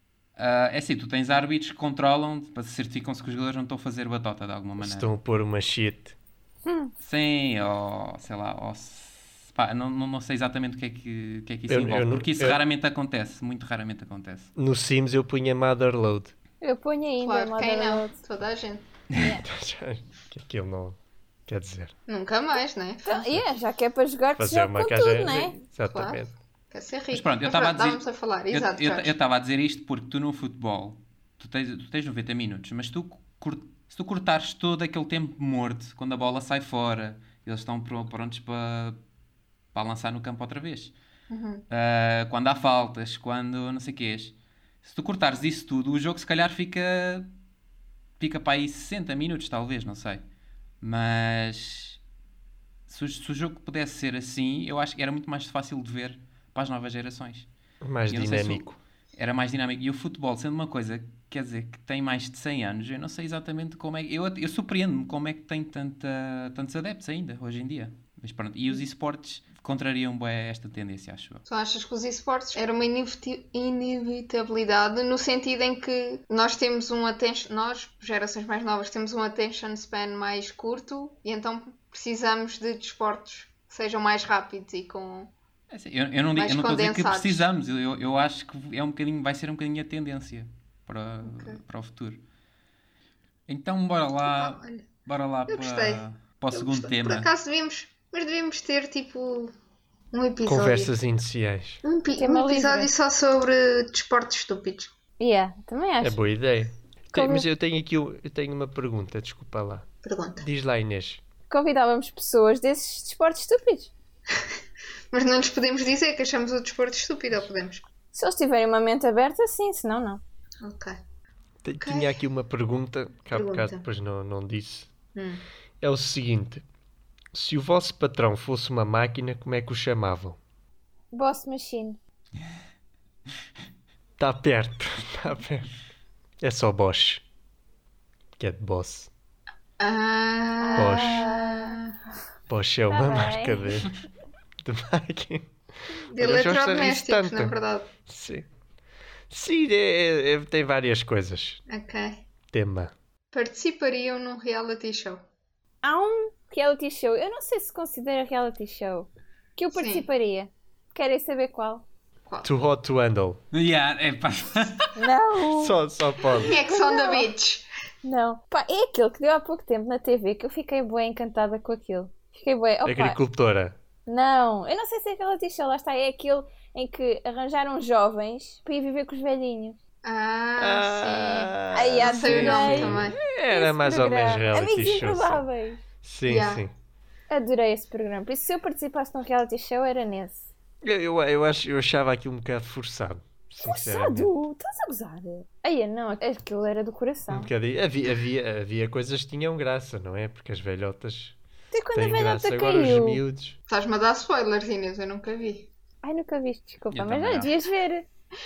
Ah, é assim, tu tens árbitros que controlam, para- certificam-se que os jogadores não estão a fazer batota de É. alguma maneira. Estão a pôr uma shit. Sim, ou sei lá, ou se- pá, não, não, não sei exatamente o que é que, o que, é que isso Eu- eu envolve, não- porque isso eu- raramente acontece, muito raramente acontece. No Sims eu punha Motherload. um. Eu ponho ainda Claro, quem não? Motherload. Toda a gente. que aquilo não quer dizer. Nunca mais, né? Então, yeah, já que é para jogar, que se Fazer joga uma com caixa. tudo, não é? Exatamente. Quer ser rico. Mas pronto, eu estava a dizer- estávamos a falar, Eu- exato. eu Jorge. eu estava a dizer isto porque tu no futebol, tu tens, tu tens 90 minutos, mas tu cur- se tu cortares todo aquele tempo morto, quando a bola sai fora, eles estão pro- prontos para para lançar no campo outra vez. Ah, quando há faltas, quando não sei o que Se tu cortares isso tudo, o jogo se calhar fica fica para aí 60 minutos, talvez, não sei. Mas se o, se o jogo pudesse ser assim, eu acho que era muito mais fácil de ver para as novas gerações Mais Eu não sei se o- dinâmico. era mais dinâmico. E o futebol, sendo uma coisa, quer dizer, que tem mais de 100 anos, eu não sei exatamente como é que. Eu, eu surpreendo-me como é que tem tanta, tantos adeptos ainda, hoje em dia. Mas pronto, e Uhum. os esportes contrariam bem esta tendência, acho eu. Tu achas que os esportes era uma ineviti- inevitabilidade no sentido em que nós temos um attention, nós, gerações mais novas, temos um attention span mais curto e então precisamos de desportos que sejam mais rápidos e com. É assim, eu, eu não digo- Mais eu não estou a dizer que condensados. precisamos, eu- eu, eu acho que é um bocadinho, vai ser um bocadinho a tendência para, Ok. para o futuro. Então, bora lá, Ah, olha, bora lá eu gostei. para, para o eu segundo gostei. tema. Por acaso devíamos, mas devíamos ter tipo um episódio. Conversas iniciais. Um, pi- Tema um episódio livre. só sobre desportos estúpidos. Yeah, também É acho. boa ideia. Tem- Como- mas eu tenho aqui o- eu tenho uma pergunta, desculpa lá. Pergunta. Diz lá, Inês. Convidávamos pessoas desses desportos estúpidos. Mas não nos podemos dizer que achamos o desporto estúpido, ou podemos? Se eles tiverem uma mente aberta, sim, senão não. Ok. Te- Ok. Tinha aqui uma pergunta que há bocado Pergunta. depois não, não disse. Hum. É o seguinte: se o vosso patrão fosse uma máquina, como é que o chamavam? Boss Machine. Está Tá perto, está perto. É só Bosch. Que é de Boss. Ah, Bosch. Bosch é uma Ah. Tá marca bem. de, de máquina. de Olha, já está eletrodomésticos, na distante. é verdade. Sim. Sim, é- é- é- tem várias coisas. Ok. Tema. Participariam num reality show. Há um reality show, eu não sei se considera reality show, que eu Sim. participaria. Querem saber qual? Too hot to handle. Yeah, é pá. Não! Só, só pode. Quem é que são da bitch? Não. Pá, é aquele que deu há pouco tempo na TV que eu fiquei bem encantada com aquilo. Fiquei bem. É Opa, Agricultora. Não, eu não sei se é reality show, lá está. É aquele em que arranjaram jovens para ir viver com os velhinhos. Ah, Ai, sim. Não ah, sei o nome adorei. também. Era Esse mais ou menos programa. Amigos reality show. sim. Improváveis. Sim, Yeah. sim. Adorei esse programa. Por isso, se eu participasse num reality show, era nesse. Eu, eu, eu, acho, eu achava aquilo um bocado forçado. Sinceramente. Forçado! Estás a gozar? Aí não, aquilo era do Um coração. bocadinho. Havia, havia, havia coisas que tinham graça, não é? Porque as velhotas Até quando a têm graça. velhota Agora os caiu. miúdos. Estás-me a dar spoilers, Inês, eu nunca vi. Ai, nunca viste, desculpa, Eu mas também já não. devias ver.